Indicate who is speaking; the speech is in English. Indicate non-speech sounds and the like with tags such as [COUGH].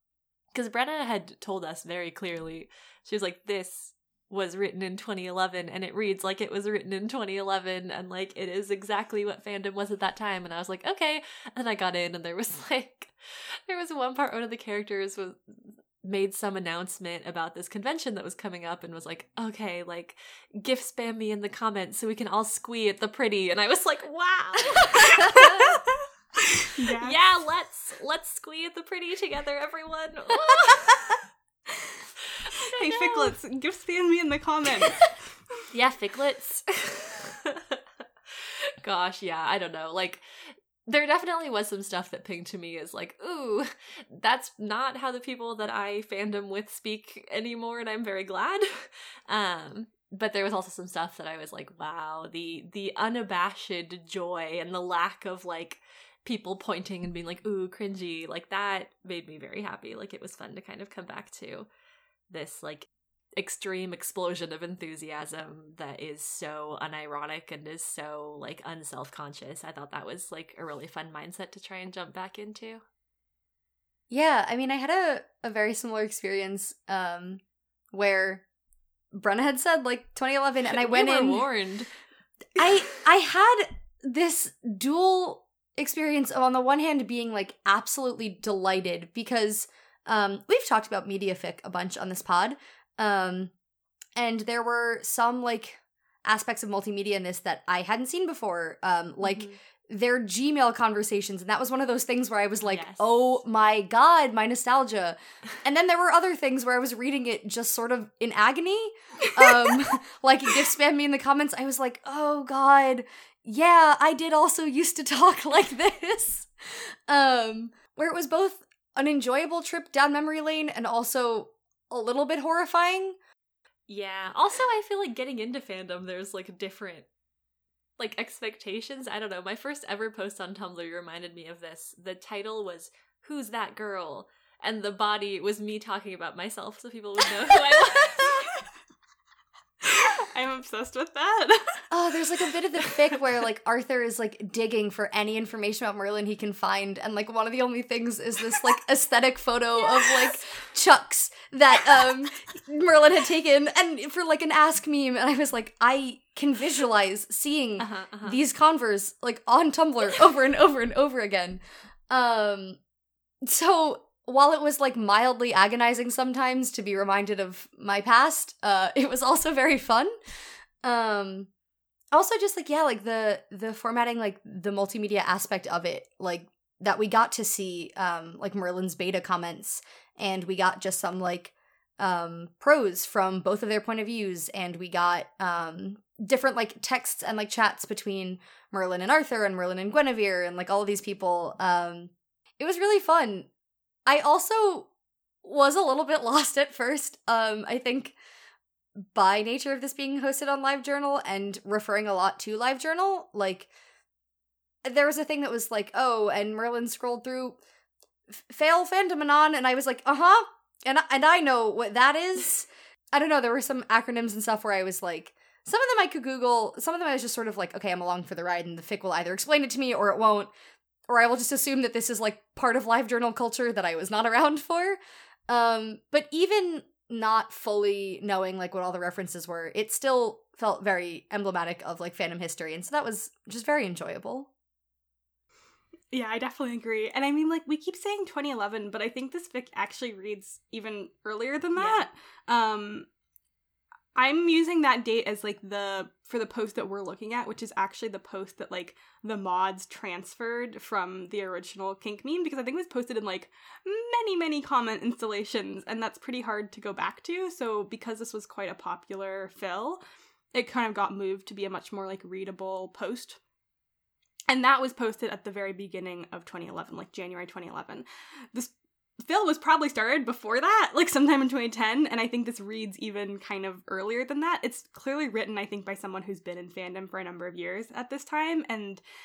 Speaker 1: because Brenna had told us very clearly, she was like, "This was written in 2011 and it reads like it was written in 2011 and like it is exactly what fandom was at that time and i was like okay and i got in and there was [LAUGHS] like there was one part one of the characters was made some announcement about this convention that was coming up and was like okay like gif spam me in the comments so we can all squee at the pretty and i was like wow [LAUGHS] [LAUGHS] yes. yeah let's let's squee at the pretty together everyone
Speaker 2: hey, know. Ficklets, give spam me in the comments. [LAUGHS]
Speaker 1: yeah, Ficklets. [LAUGHS] Gosh, yeah, I don't know. Like, there definitely was some stuff that pinged to me as like, ooh, that's not how the people that I fandom with speak anymore, and I'm very glad. Um, but there was also some stuff that I was like, wow, the the unabashed joy and the lack of like people pointing and being like, ooh, cringy, like that made me very happy. Like it was fun to kind of come back to this like extreme explosion of enthusiasm that is so unironic and is so like unself-conscious. I thought that was like a really fun mindset to try and jump back into.
Speaker 3: Yeah, I mean I had a, a very similar experience um where Brenna had said like 2011 and I [LAUGHS] went in
Speaker 1: warned.
Speaker 3: I [LAUGHS] I had this dual experience of on the one hand being like absolutely delighted because um, we've talked about MediaFic a bunch on this pod. Um, and there were some like aspects of multimedia in this that I hadn't seen before. Um, like mm-hmm. their Gmail conversations. And that was one of those things where I was like,
Speaker 1: Yes.
Speaker 3: oh my God, my nostalgia. And then there were other things where I was reading it just sort of in agony. Um, [LAUGHS] [LAUGHS] like gif spam me in the comments. I was like, oh God, yeah, I did also used to talk [LAUGHS] like this. Um, where it was both an enjoyable trip down memory lane and also a little bit horrifying.
Speaker 1: Yeah. Also, I feel like getting into fandom, there's like different like expectations. I don't know. My first ever post on Tumblr reminded me of this. The title was "Who's That Girl?" and the body was me talking about myself, so people would know who I [LAUGHS] was.
Speaker 2: I'm obsessed with that. [LAUGHS]
Speaker 3: Oh, there's like a bit of the fic where like Arthur is like digging for any information about Merlin he can find, and like one of the only things is this like [LAUGHS] aesthetic photo of like chucks that um Merlin had taken, and for like an ask meme, and I was like, I can visualize seeing
Speaker 1: Uh-huh, uh-huh.
Speaker 3: these Converse like on Tumblr over and over and over again. Um, so while it was like mildly agonizing sometimes to be reminded of my past, uh, [LAUGHS] it was also very fun. Um, also just like yeah, like the the formatting, like the multimedia aspect of it, like that we got to see, um, like Merlin's beta comments, and we got just some like um prose from both of their point of views and we got um different like texts and like chats between Merlin and Arthur and Merlin and Guinevere and like all of these people. Um it was really fun. I also was a little bit [LAUGHS] lost at first. Um I think by nature of this being hosted on LiveJournal and referring a lot to LiveJournal, like there was a thing that was like, oh, and Merlin scrolled through f- fail fandomanon, and I was like, uh huh, and I- and I know what that is. [LAUGHS] I don't know. There were some acronyms and stuff where I was like, some of them I could Google. Some of them I was just sort of like, okay, I'm along for the ride, and the fic will either explain it to me or it won't, or I will just assume that this is like part of live journal culture that I was not around for. Um, but even not fully knowing like what all the references were, it still felt very emblematic of like fandom history, and so that was just very enjoyable.
Speaker 2: Yeah, I definitely agree. And I mean, like, we keep saying 2011, but I think this fic actually reads even earlier than that. Um, I'm using that date as like the for the post that we're looking at, which is actually the post that like the mods transferred from the original kink meme because I think it was posted in like many many comment installations, and that's pretty hard to go back to. So because this was quite a popular fill, it kind of got moved to be a much more like readable post and that was posted at the very beginning of 2011 like january 2011 this fill was probably started before that like sometime in 2010 and i think this reads even kind of earlier than that. It's clearly written i think by someone who's been in fandom for a number of years at this time and